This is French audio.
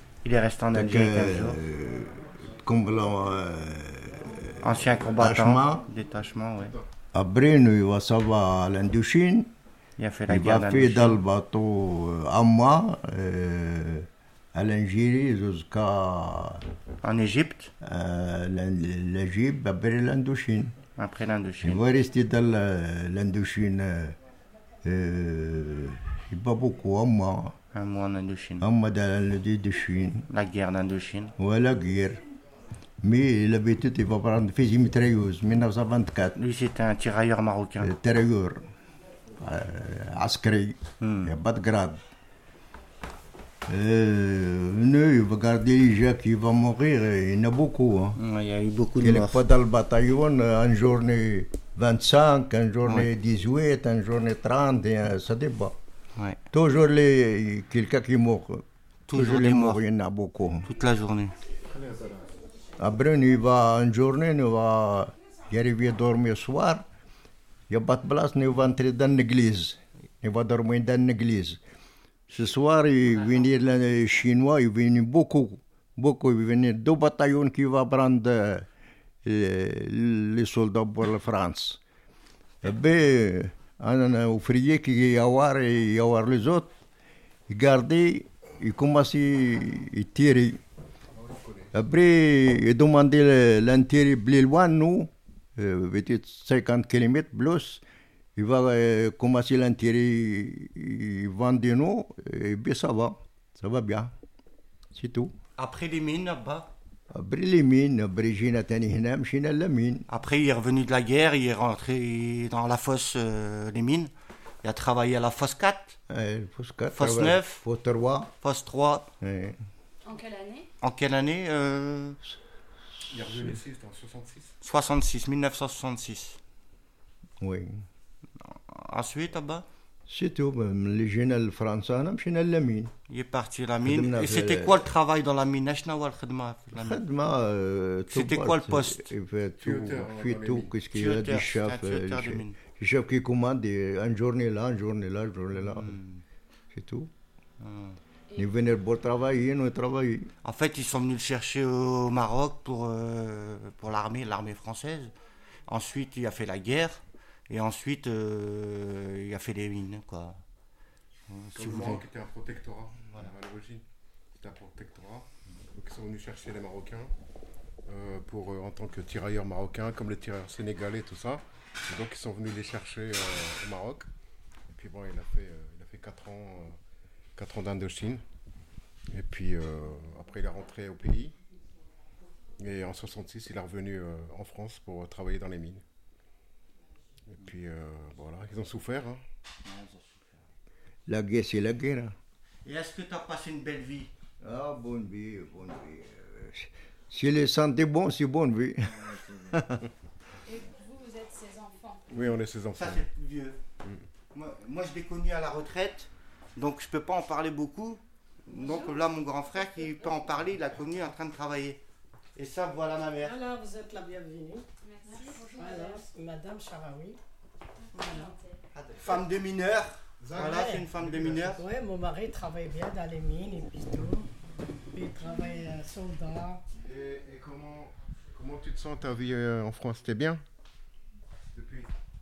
Il est resté en Donc, Algérie 15 jours. euh, combattant, euh, Ancien combattant. détachement. Détachement, ouais. après, nous, il va s'en va à l'Indochine. Il a fait la Il guerre va faire d'Indochine. dans le bateau euh, un mois euh, à l'Algérie jusqu'à En Égypte, euh, l'In- l'Égypte, après l'Indochine. après Il l'Indochine. va rester dans la- l'Indochine, euh, euh, je sais pas beaucoup, un mois. Un mois en Indochine. Un mois dans l'Indochine. La guerre d'Indochine. Ouais, la guerre. Mais l'habitude, il va prendre fusil mitrailleuse, 1924. Lui, c'était un tirailleur marocain. euh, Tirailleur. Euh, Askari. Il n'y a pas de grade. Euh, nous, il va garder les gens qui vont mourir, et il y en a beaucoup. hein. Ouais, Il y a eu beaucoup de Il morts. n'est pas dans le bataillon, euh, en journée 25, en journée 18, en journée 30, et, euh, ça dépend. Ouais. Toujours les, quelqu'un qui meurt. Toujours les des morts. il y en a beaucoup. Toute la journée. Après, nous, il va en journée, nous va y arriver à dormir le soir. Il n'y a pas de place, nous va entrer dans l'église. Il va dormir dans l'église. Ce soir, il venir les Chinois, il venir beaucoup, beaucoup. Il venir deux bataillons qui vont prendre euh, euh, les soldats pour la France. Eh bien, un ouvrier qui y avoir et y avoir les autres, il gardait, il commençait à tirer. Après, il demandait l'intérêt plus loin, nous, euh, peut-être 50 km plus. Il va euh, commencer l'intérêt, il vend de nous, et bien ça va, ça va bien. C'est tout. Après les mines, là-bas. après les mines, après جينا تاني هنا مشينا للمين Après, il est revenu de la guerre, il est rentré dans la fosse euh, des mines. Il a travaillé à la fosse 4, آه، فوس كات فوس نوف. فوس تروا fosse 3. آه. En quelle année En quelle année euh, Il est revenu ici, c'était en 66. 66, 1966. وي Ensuite, là-bas, سي تو ملي جينا لفرنسا هنا مشينا للمين il est parti à la mine. Khademna Et fi- c'était quoi le travail dans la mine Ashnawa al-Khidma fi la mine خدمة آه، Ah, C'était توبات. quoi le poste Il fait tout, Tuyauteur, fait dans les tout, mines. qu'est-ce qu'il y a Tuyauteur, des c'est un chefs, euh, tuyauteur les de chefs- mine. les chefs qui commandent et une journée là, une journée là, une journée là, Hmm. c'est tout. Hmm. Ils venaient pour travailler, nous travailler. En fait, ils sont venus le chercher au Maroc pour, euh, pour l'armée, l'armée française. Ensuite, il a fait la guerre. Et ensuite, euh, il a fait les mines, quoi. Si Comme vous le voulez. Maroc était un protectorat à l'origine. C'était un protectorat. Donc ils sont venus chercher les Marocains euh, pour, euh, en tant que tirailleurs marocains, comme les tirailleurs sénégalais, tout ça. Et donc ils sont venus les chercher euh, au Maroc. Et puis bon, il a fait, euh, il a fait 4 ans, euh, quatre ans d'Indochine. Et puis euh, après, il est rentré au pays. Et en 66, il est revenu euh, en France pour euh, travailler dans les mines. Et puis euh, voilà, ils ont souffert. hein. La guerre, c'est la guerre. hein. Et est-ce que tu as passé une belle vie Ah, bonne vie, bonne vie. Euh, Si les santé bon, c'est bonne vie. Et vous, vous êtes ses enfants. Oui, on est ses enfants. Ça, c'est le plus vieux. Moi, moi, je l'ai connu à la retraite, donc je peux pas en parler beaucoup. Donc là, mon grand frère qui peut en parler, il l'a connu en train de travailler. Et ça, voilà ma mère. Alors, vous êtes la bienvenue. Merci. Bonjour. Voilà, Madame Charaoui. Voilà. Femme de mineur. Voilà, c'est une femme de mineur. Oui, mon mari travaille bien dans les mines et puis tout. Il travaille euh, soldat. Et, et comment, comment tu te sens ta vie euh, en France T'es bien Depuis